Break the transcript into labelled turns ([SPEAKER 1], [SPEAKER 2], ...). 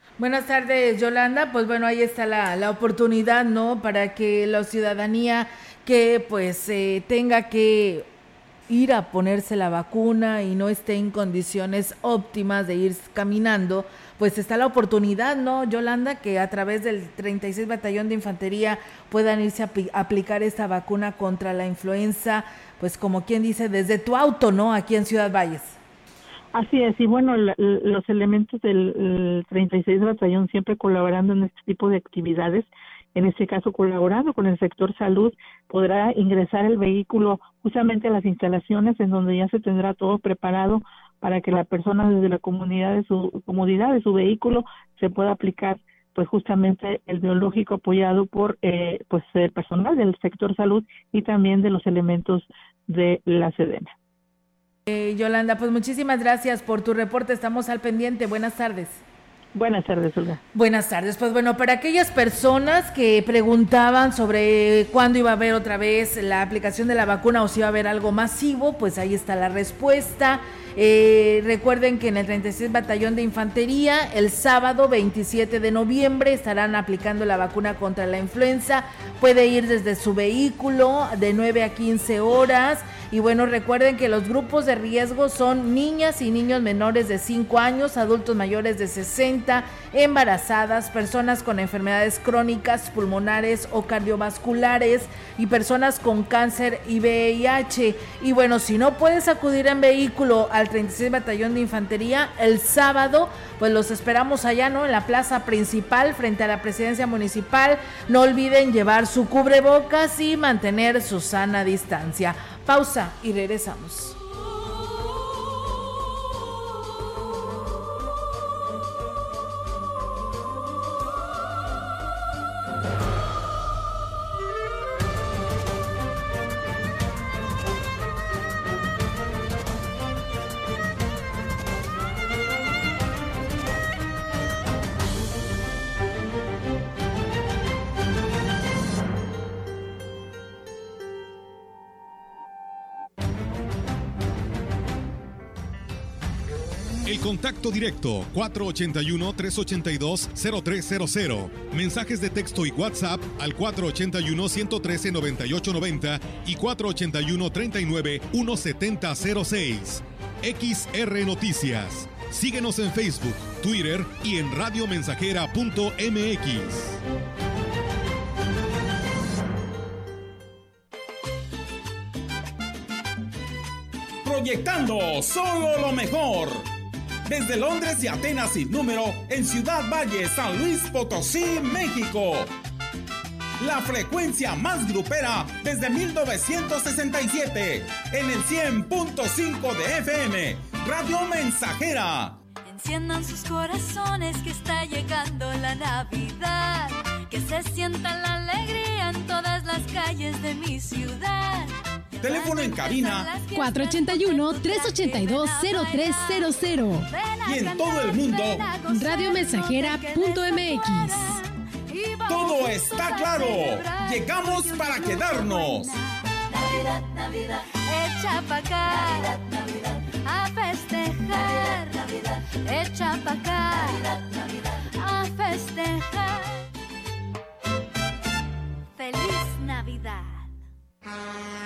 [SPEAKER 1] Buenas tardes, Yolanda. Pues bueno, ahí está la, la oportunidad, ¿no? Para que la ciudadanía que pues eh, tenga que ir a ponerse la vacuna y no esté en condiciones óptimas de ir caminando, pues está la oportunidad, ¿no, Yolanda? Que a través del 36 Batallón de Infantería puedan irse a aplicar esta vacuna contra la influenza, pues como quien dice, desde tu auto, ¿no? Aquí en Ciudad Valles.
[SPEAKER 2] Así es, y bueno, los elementos del 36 Batallón siempre colaborando en este tipo de actividades en este caso colaborando con el sector salud, podrá ingresar el vehículo justamente a las instalaciones en donde ya se tendrá todo preparado para que la persona desde la comunidad de su comodidad de su vehículo se pueda aplicar pues justamente el biológico apoyado por eh, pues el personal del sector salud y también de los elementos de la Sedena.
[SPEAKER 1] Eh, Yolanda, pues muchísimas gracias por tu reporte. Estamos al pendiente. Buenas tardes.
[SPEAKER 2] Buenas tardes, Olga.
[SPEAKER 1] Buenas tardes. Pues bueno, para aquellas personas que preguntaban sobre cuándo iba a haber otra vez la aplicación de la vacuna o si iba a haber algo masivo, pues ahí está la respuesta. Eh, recuerden que en el 36 Batallón de Infantería, el sábado 27 de noviembre, estarán aplicando la vacuna contra la influenza. Puede ir desde su vehículo de 9 a 15 horas. Y bueno, recuerden que los grupos de riesgo son niñas y niños menores de 5 años, adultos mayores de 60, embarazadas, personas con enfermedades crónicas, pulmonares o cardiovasculares y personas con cáncer y VIH. Y bueno, si no puedes acudir en vehículo al 36 Batallón de Infantería el sábado, pues los esperamos allá, ¿no? En la plaza principal frente a la presidencia municipal. No olviden llevar su cubrebocas y mantener su sana distancia. Pausa y regresamos.
[SPEAKER 3] Contacto directo 481-382-0300. Mensajes de texto y WhatsApp al 481-113-9890 y 481-39-1706. XR Noticias. Síguenos en Facebook, Twitter y en radiomensajera.mx.
[SPEAKER 4] Proyectando solo lo mejor desde Londres y Atenas sin número en Ciudad Valle, San Luis Potosí, México. La frecuencia más grupera desde 1967 en el 100.5 de FM, Radio Mensajera.
[SPEAKER 5] Enciendan sus corazones que está llegando la Navidad, que se sienta la alegría en todas las calles de mi ciudad.
[SPEAKER 4] Teléfono en cabina
[SPEAKER 6] 481-382-0300.
[SPEAKER 4] Y en todo el mundo,
[SPEAKER 6] radiomensajera.mx.
[SPEAKER 4] Todo está claro. Llegamos para quedarnos.
[SPEAKER 5] Navidad, Navidad, echa pa' acá. A festejar. Navidad, echa pa' acá. A festejar. Feliz Navidad.